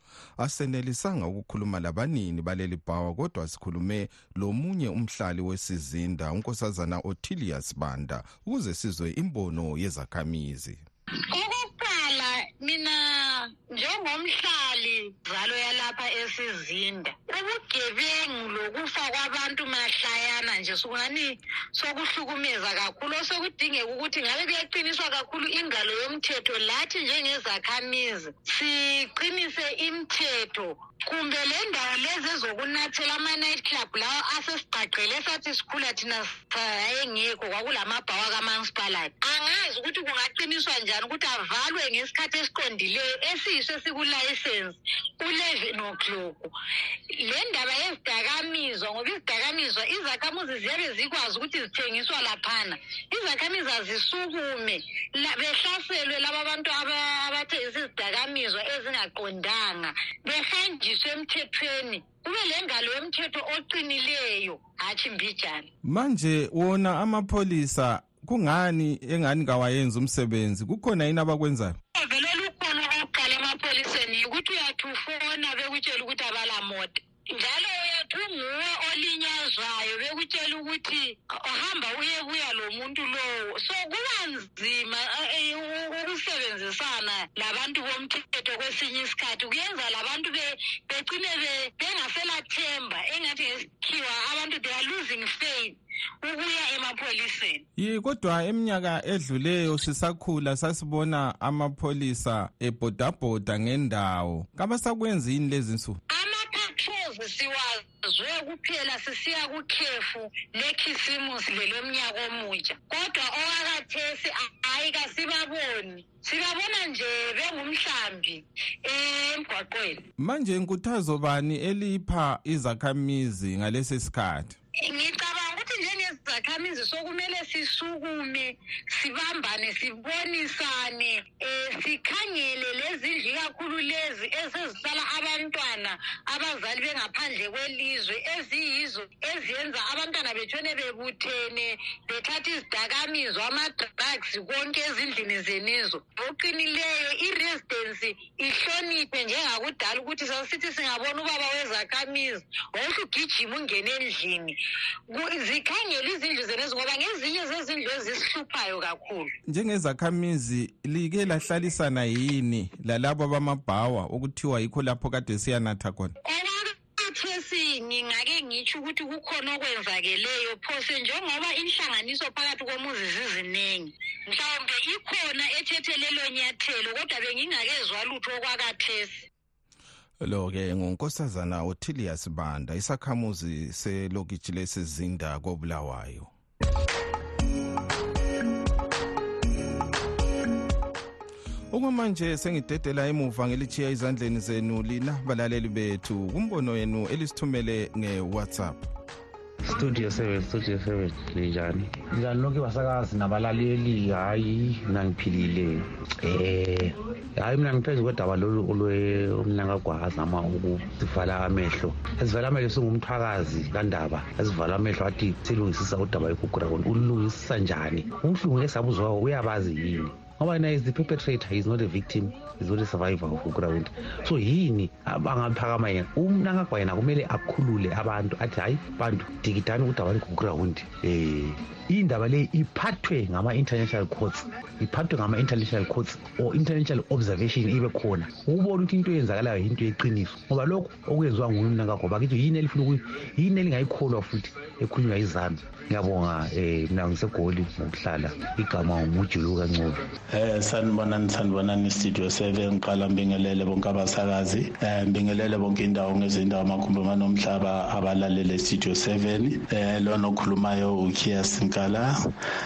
Asenelisanga ukukhuluma labanini baleli bhawa kodwa sikhulume lomunye umhlali wesizinda unkosazana otilius banda ukuze sizwe imbono yezakhamizi. Okokuqala mina njengomhlali zalo yalapha esizinda. Ubugebengu lokufa kwabantu mahlayana nje sokungani sokuhlukumeza kakhulu osekudingeka ukuthi ngabe kuyaqiniswa kakhulu ingalo yomthetho lathi njengezakhamizi. Siqinise imithetho kumbe le ndawo lezi ezokunathela ama-night club lawo asesigqagqele sathi sikhula thina ayengekho kwakulamabhawa kamansipalati. Angazi ukuthi kungaqiniswa njani ukuthi avalwe ngesikhathi esiqondileyo esiyiso esikulayisensi u-leven o'clock. Le ndaba yezidakamizwa ngoba izidakamizwa izakhamuzi ziyabe zikwazi ukuthi zithengiswa laphana. Izakhamizi azisukume behlaselwe laba bantu abathengisa izidakamizwa ezingaqondanga. Behanjiswe emthethweni. Kube le ngalo yomthetho oqinileyo. Hatshi mbijana. Manje wona amapholisa kungani engani kawayenzi umsebenzi? Kukhona yini abakwenzayo njalo uyathi unguwe olinyazwayo bekutshela ukuthi uhamba uyebuya lo muntu lowo so kuba nzima ukusebenzisana labantu bomthetho kwesinye isikhathi. Kuyenza labantu begcine bengaselathemba engathi ngesikhiwa abantu they are losing faith ukuya emapholiseni. Yi kodwa eminyaka edluleyo sisakhula sasibona amapholisa ebhodabhoda ngendawo. Kabasakwenzi yini lezi nsuku siwazwe kuphela sisiya kukhefu lekhisimusi lelomnyaka omutsha. Kodwa owakathesi hayi kasibaboni. Sibabona nje bengumhlambi emgwaqweni. Manje inkuthazo bani elipha izakhamizi ngalesi sikhathi? Ukuthi njengezakhamizi sokumele sisukume sibambane sibonisane um sikhangele lezindlu ikakhulu lezi esezihlala abantwana abazali bengaphandle kwelizwe eziyizo eziyenza abantwana betshone bebuthene bethatha izidakamizwa ama-drugs konke ezindlini zenizo. Oqinileyo i-residency ihloniphe njengakudala ukuthi sasithi singabona ubaba wezakhamizi wohle ugijima ungene endlini zikhangele izindlu zenezi ngoba ngezinye zezindlu ezisihluphayo kakhulu. Njengezakhamizi like lahlalisana yini lalabo abamabhawa okuthiwa yikho lapho kade siyanatha khona? Okwakhathesi ngingake ngitsho ukuthi kukhona okwenzakeleyo phose njengoba inhlanganiso phakathi komuzi ziziningi mhlawumbe ikhona ethethe lelo nyathelo kodwa bengingakezwa lutho okwakathesi lo-ke ngunkosazana otilius banda isakhamuzi selokitshi lesizinda kobulawayo. Okwamanje sengidedela emuva ngelichiya ezandleni zenu lina balaleli bethu. Kumbono yenu elisithumele nge-whatsapp. Studio seven studio seven linjani njani? Lonke basakazi nabalaleli hhayi mina ngiphilile. Eh hayi mina ngiphezu kwedaba lolu olwemnankagwazi nama ukusivala amehlo. Esivala amehlo singumthwakazi kandaba. Esivala amehlo athi silungisisa udaba ekuground ulungisisa njani? Umhlungu esabuzwayo uyabazi yini? Ngoba yena is the perpetrator is not a victim is not a survivor of uground so yini abangaphakama yena? Umnankagwa yena kumele akhulule abantu athi hhayi bantu dikidani udaba lekuground um indaba le iphathwe ngama-international courts iphathwe ngama-international courts or international observation ibe khona. Ukubona ukuthi into eyenzakalayo yinto yeqiniso. Ngoba lokhu okwenziwa nguye umnankagwa bakithi yini elifuna yini elingayikholwa futhi? Ekhulunywa izami ngiyabonga um mina ngisegoli ngokuhlala. Igama ngumujulu kancube Eh sanibonani sanibonani studio 7 ngiqala mbingelele bonke abasakazi eh mbingelele bonke indawo ngezindawo amakhumbi manomhlaba abalalele studio 7 eh lona okhulumayo uKia Sinkala